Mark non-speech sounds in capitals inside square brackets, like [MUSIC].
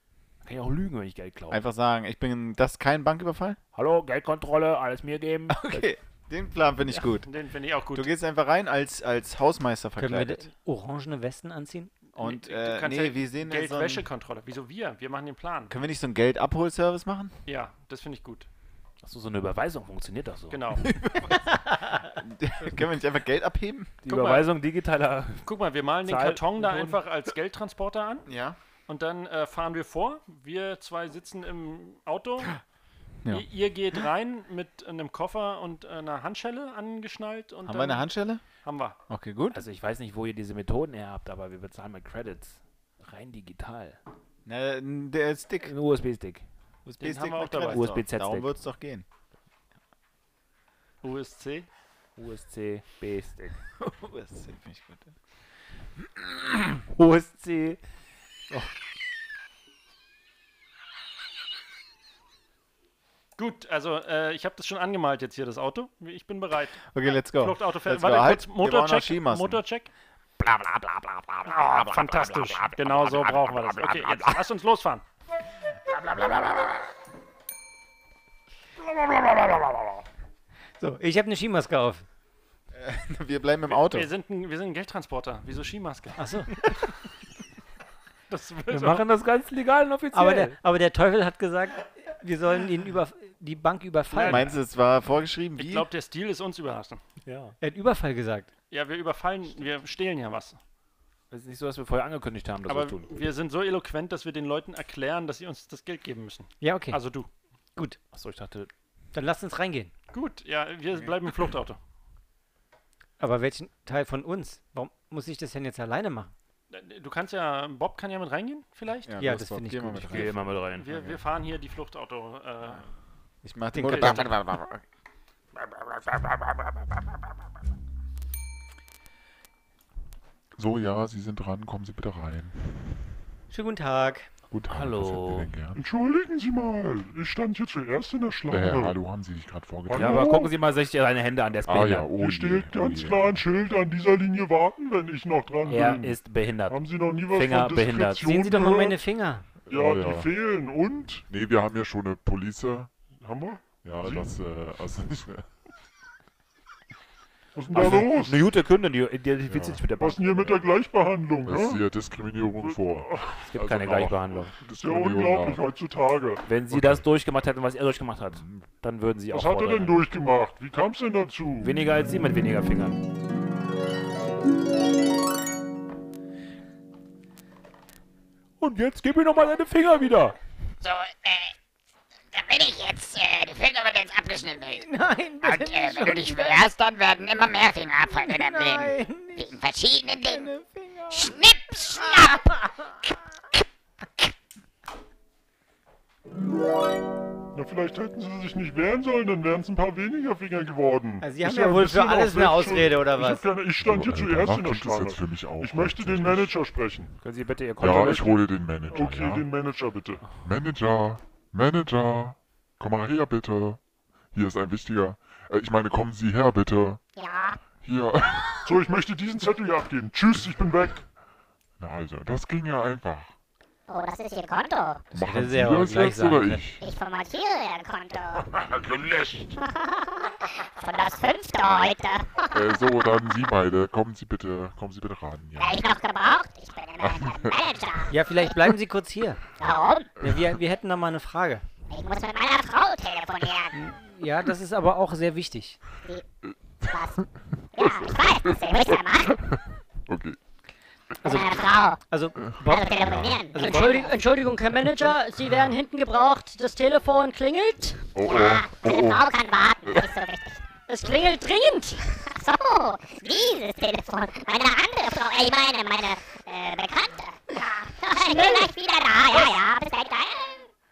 Kann ich auch lügen, wenn ich Geld klaue. Einfach sagen, ich bin, das ist kein Banküberfall? Hallo, Geldkontrolle, alles mir geben. [LAUGHS] Okay, den Plan finde ich gut. Den finde ich auch gut. Du gehst einfach rein als, als Hausmeister Können wir verkleidet. d- orangene Westen anziehen? Und, Du äh, kannst nee, ja wir sehen ja so ein, Geldwäschekontrolle. Wieso wir? Wir machen den Plan. Können wir nicht so einen Geldabholservice machen? Ja, das finde ich gut. Achso, so eine Überweisung funktioniert doch so. [LAUGHS] [LAUGHS] Genau. [LAUGHS] können wir nicht einfach Geld abheben? Die Guck mal. Überweisung digitaler. Guck mal, wir malen den Zahl- Karton da Methoden. einfach als Geldtransporter an. Ja. Und dann äh, fahren wir vor. Wir zwei sitzen im Auto. Ja. Ihr, ihr geht rein mit einem Koffer und einer Handschelle angeschnallt. Und Haben dann wir eine Handschelle? Haben wir. Okay, gut. Also ich weiß nicht, wo ihr diese Methoden her habt, aber wir bezahlen mit Credits. Rein digital. Na, der Stick. Ein USB-Stick. USB-Stick haben wir auch mit Credits dabei. drauf. USB-Z-Stick. Darum wird es doch gehen. [LAUGHS] USC. USC, [LAUGHS] B-Stick. USB finde ich gut. USC. Oh, Gut, also äh, ich habe das schon angemalt jetzt hier, das Auto. Ich bin bereit. Okay, let's go. Fluchtauto fährt. Let's go. Warte kurz, Halt, wir brauchen noch Motorcheck. Skimassen. Motorcheck. Bla bla bla bla bla bla. Ah, fantastisch. Genau so brauchen wir das. Okay, jetzt lass uns losfahren. So, ich habe eine Skimaske auf. Äh, [LAUGHS] wir bleiben im Auto. Wir sind ein, wir sind ein Geldtransporter. Wieso Skimaske? Achso. [LAUGHS] Das wir machen das ganz legal und offiziell. Aber der, aber der Teufel hat gesagt, wir sollen ihn über, die Bank überfallen. Meinst du, es war vorgeschrieben Ich wie? glaube, der Stil ist uns überlassen. ja. Er hat Überfall gesagt. Ja, wir überfallen, wir stehlen ja was. Es ist nicht so, dass wir vorher angekündigt haben, dass wir Aber es tun. wir sind so eloquent, dass wir den Leuten erklären, dass sie uns das Geld geben müssen. Ja, okay. Also du. Gut. Achso, ich dachte. Dann lasst uns reingehen. Gut, ja, wir [LAUGHS] bleiben im Fluchtauto. Aber welchen Teil von uns? Warum muss ich das denn jetzt alleine machen? Du kannst ja, Bob kann ja mit reingehen, vielleicht? Ja, Ja, los, das Bob, finde ich geh mal gut. mit rein. Geh mal mit rein. Wir, wir fahren hier die Fluchtauto. Äh, Ich [LAUGHS] mach den Modell. Modell. So, ja, Sie sind dran, kommen Sie bitte rein. Schönen guten Tag. Guten Tag, was hätten Sie denn gern? Entschuldigen Sie mal, ich stand hier zuerst in der Schlange. Äh, hallo, haben Sie sich gerade vorgetan? Ja, Oh. aber gucken Sie mal sich seine Hände an, der ist Ah, behindert. ja, oh Hier steht ganz klar ein Schild an dieser Linie warten, wenn ich noch dran Er bin. ist behindert. Haben Sie noch nie was Finger von behindert. Diskretion Sehen Sie doch mal gehört? meine Finger. Ja, Oh, die ja. fehlen und? Nee, wir haben ja schon eine Police. Haben wir? Ja, Sie? das, äh, also [LAUGHS] nicht mehr. Also, Was ist denn da Also, los? Eine gute Kundin, die identifiziert sich mit der Was ist denn hier mit der Gleichbehandlung, Das ist hä? hier Diskriminierung vor. Es gibt keine Gleichbehandlung. Das ist ja unglaublich heutzutage. Wenn Sie das durchgemacht hätten, was er durchgemacht hat, dann würden Sie auch. Was hat er fordern. denn durchgemacht? Wie kam es denn dazu? Weniger als Sie mit weniger Fingern. Und jetzt gib mir noch mal deine Finger wieder. So, äh, da bin ich jetzt. Äh, die Finger werden jetzt abgeschnitten. Nein, bitte Und äh, wenn du dich bewehrst, dann werden immer mehr Finger abfallen in deinem Leben. Wegen verschiedenen Dingen. Schnipp, [LAUGHS] schnapp! Na, vielleicht hätten sie sich nicht wehren sollen, dann wären es ein paar weniger Finger geworden. Also Sie haben Ist ja wohl ein bisschen für alles auch eine selbst Ausrede, schuld. oder was? Ich, hab keine, ich stand Aber, hier äh, danach zuerst in der kommt es Schlange. jetzt für mich auch, ich möchte den Manager sprechen. Können Sie bitte Ihr Konto Ja, ich löschen? hole den Manager. Okay, ja? den Manager bitte. Manager, Manager, komm mal her bitte. Hier ist ein wichtiger. Äh, ich meine, kommen Sie her bitte. Ja. Hier. So, ich möchte diesen Zettel hier abgeben. Tschüss, ich bin weg. Na also, das ging ja einfach. Oh, das ist Ihr Konto. Machen hätte Sie sie aber das gleich jetzt sagen oder können. ich? Ich formatiere Ihr Konto. [LAUGHS] Gelöscht. Von das fünfte heute. [LAUGHS] Äh, so, dann Sie beide. Kommen Sie bitte, kommen Sie bitte ran. Ja. Wäre ich noch gebraucht? Ich bin immer [LAUGHS] Ja, vielleicht bleiben Sie kurz hier. Warum? Ja, wir, wir hätten da mal eine Frage. Ich muss mit meiner Frau telefonieren. Ja, das ist aber auch sehr wichtig. Die, was? Ja, ich weiß, deswegen muss ich ja machen. Okay. Also, Meine Frau. also, Also telefonieren. Also Entschuldigung, Entschuldigung, Herr Manager, Sie werden hinten gebraucht. Das Telefon klingelt. Oh, oh, Meine Genau, Frau kann warten, das ist so wichtig. Es [LAUGHS] klingelt dringend. So, dieses Telefon. Meine andere Frau, äh, ich meine, meine äh, Bekannte. Äh, Ja, ich bin [LAUGHS] gleich wieder da, ja, ja, bis gleich, ja.